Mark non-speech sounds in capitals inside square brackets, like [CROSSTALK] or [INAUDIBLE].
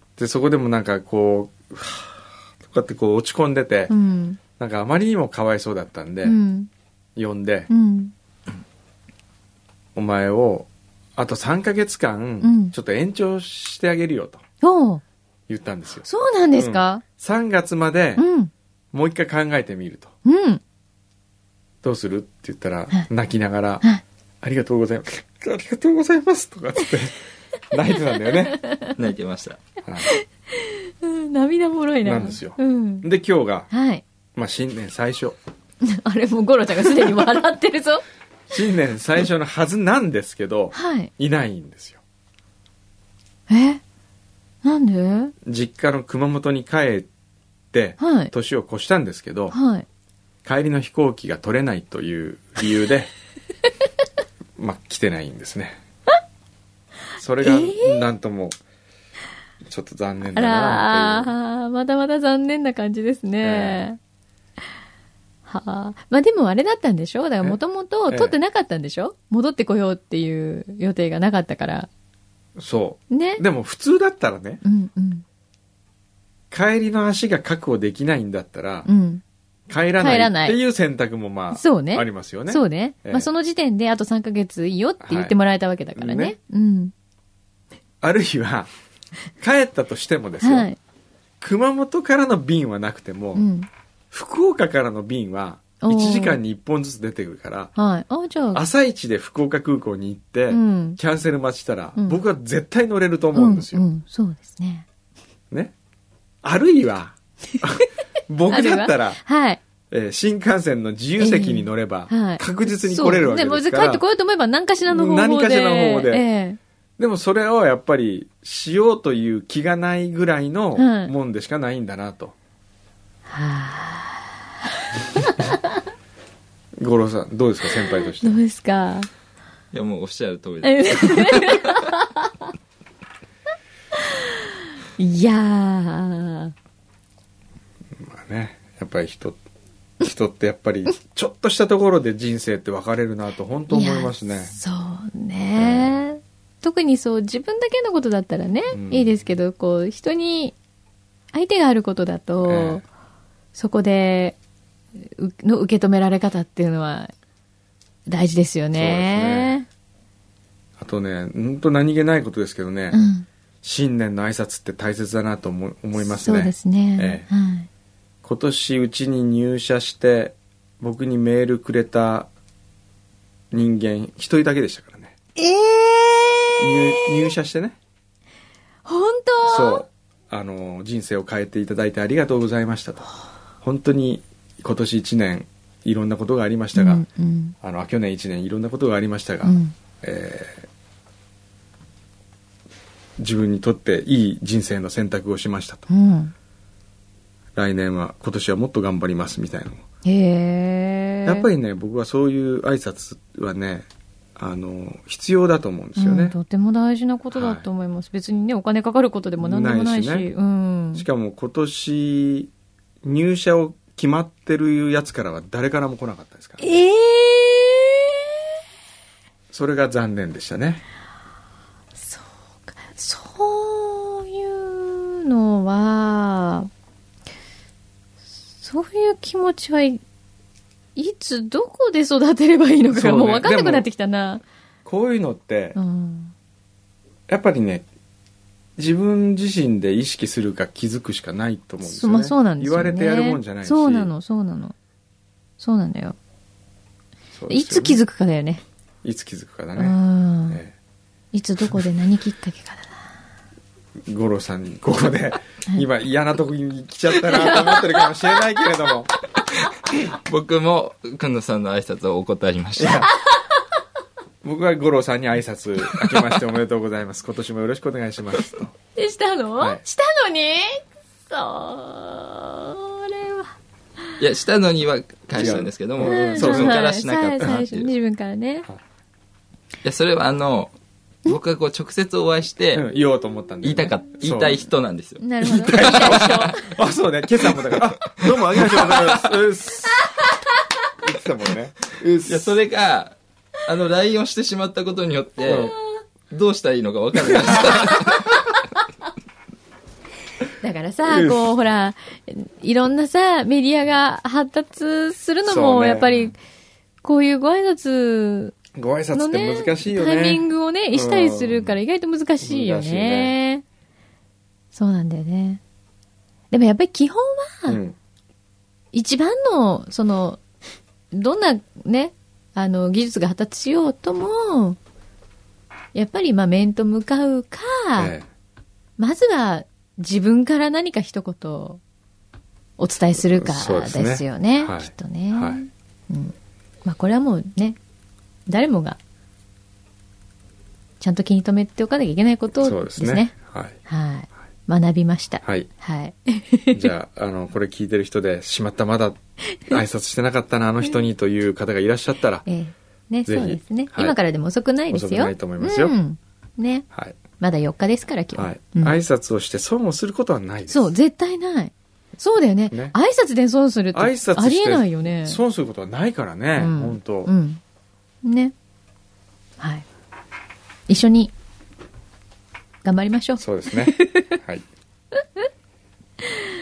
でそこでもなんかこうはぁとかってこう落ち込んでて、うん。なんかあまりにもかわいそうだったんで、うん。呼んで、うん。お前をあと3ヶ月間、うんちょっと延長してあげるよとおう言ったんですよそうなんですか3月までうん。もう一回考えてみると、うん。どうするって言ったらはい泣きながらはい「ありがとうございます」「ありがとうございます」とかっつって [LAUGHS] 泣いてたんだよね。泣いてましたはいうん。涙もろいな。なんですようん。で今日が、はい。 [LAUGHS] まあ、新年最初あれもうゴロちゃんがすでに笑ってるぞ。新年最初のはずなんですけど、はい。いないんですよ。えなんで実家の熊本に帰って、はい。年を越したんですけど、はい。帰りの飛行機が取れないという理由 [LAUGHS] で、まあ、来てないんですね。それがえ、なんとも、ちょっと残念あだなっていう。らー、まだまだ残念な感じですね。はあ。まあでもあれだったんでしょだからもともとええ取ってなかったんでしょ戻ってこようっていう予定がなかったから。そねう。。でも普通だったらね、うんうん。帰りの足が確保できないんだったらう、ん。帰ら帰らなないいっていう選択もまあ、そうねありますよね。そうね。ええまあその時点であと3ヶ月いいよって言ってもらえたわけだからね。はいねうん。あるい [LAUGHS] は、帰ったとしてもですよ、はい。熊本からの便はなくても、うん。福岡からの便は、おー1時間に1本ずつ出てくるから、はい。あ、じゃあ、朝一で福岡空港に行って、うん。キャンセル待ちしたら、うん僕は絶対乗れると思うんですよ。うん、うんそうですね。ね。あるいは、 [LAUGHS] 僕だったら、はい。えー新幹線の自由席に乗ればええはい、確実に来れるわけですかそうら、も帰ってこようと思えば何かしらの方法で。何かしらの方法でえでもそれをやっぱりしようという気がないぐらいのはいもんでしかないんだなと。えはあ。五郎さん、どうですか先輩としてど。うで [LAUGHS] すか。いや、もうおっしゃる通りでえいやー。まあね、やっぱり人、人ってやっぱりちょっとしたところで人生って分かれるなと本当思いますやね。そうね、特にそう、自分だけのことだったらね、うんいいですけど、こう、人に、相手があることだと、ええそこで、うの受け止められ方っていうのは、大事ですよね。あとね、本当何気ないことですけどね、うん新年の挨拶って大切だなと思思いますそうでね。すね。えはい。今年うちに入社して、僕にメールくれた人間、一人だけでしたからね。ええ入入社してね。本当そう。あの、人生を変えていただいてありがとうございましたと。本当に今年1年いろんなことがありましたが、うんうんあの、あ去年1年いろんなことがありましたが、うんえー自分にとっていい人生の選択をしましたと。うん来年は、今年はもっと頑張りますみたいなのをへえやっぱりりね、僕はそういう挨拶はね、あの、必要だと思うんですよね。とても大事なことだと思います、別にねお金かかることでも何でもないしないしねうん、しかも今年入社を決まってるやつからは誰からも来なかったですからええそれが残念でしたねそういうのはそういう気持ちはいいつどこで育てればいいのかそうねがもう分かんなくなってきたな、こういうのってうん、やっぱりね自分自身で意識するか気づくしかないと思うんですそよまねあそうなんですよ、言ね、われてやるもんじゃないしそうなのそうなのそうなんだよそうでいすよねつ気づくかだよねいつ気づくかだうね、ん、えいつどこで何きっかけ [LAUGHS] かだな。え五郎さんにここで今嫌なとこに来ちゃったなと思ってるかもしれないけれども僕も、くんのさんの挨拶を怠りましいやた。僕は五郎さんに挨拶明けましておめでとうございます今年もよろしくお願いしますとで、したの、はいしたのにそれは。いや、したのには返したんですけども、違ううん自分からしなかったな最って初いにう。い自分からね。や、それはあの、僕がこう直接お会いして、うん言おうと思ったんで、言いたかった、言いたい人なんですよ。なるほど。言いたいでしょあ、そうね。今朝もだから、あどうもありがとうございます。うっす。言ってたもんね。うっいや、す。それが、あの、LINE をしてしまったことによって、どうしたらいいのか分からない。だからさう、んこう、ほら、いろんなさ、メディアが発達するのそうも、ねやっぱり、こういうご挨拶ご挨拶のってね、難しいよね。タイミングをね、したりするから意外と難しいよ難しいねね。そうなんだよね。でもやっぱり基本は、うん。一番の、その、どんなね、あの、技術が発達しようとも、やっぱり、まあ、面と向かうか、ええまずは自分から何か一言お伝えするかそうですねですよねはいきっとね、はいうんまあ、これはもうね誰もがちゃんと気に留めておかなきゃいけないことそうでですすねね。はい。はい学びました [LAUGHS] はい。はい、じゃあ、あの、これ聞いてる人で、しまった、まだ挨拶してなかったな、あの人にという方がいらっしゃったら、ええねぜそひうですね、はい今からでも遅くないですよ遅くないと思いますようん、ねはい。まだ4日ですから今日、はい。うん挨拶をして損をすることはないです。そう、絶対ない。そうだよね。ね挨拶で損するって挨拶してありえないよね。損することはないからね、うん本当、うん。ね。はい。一緒に、頑張りましょう。そうですね。はい。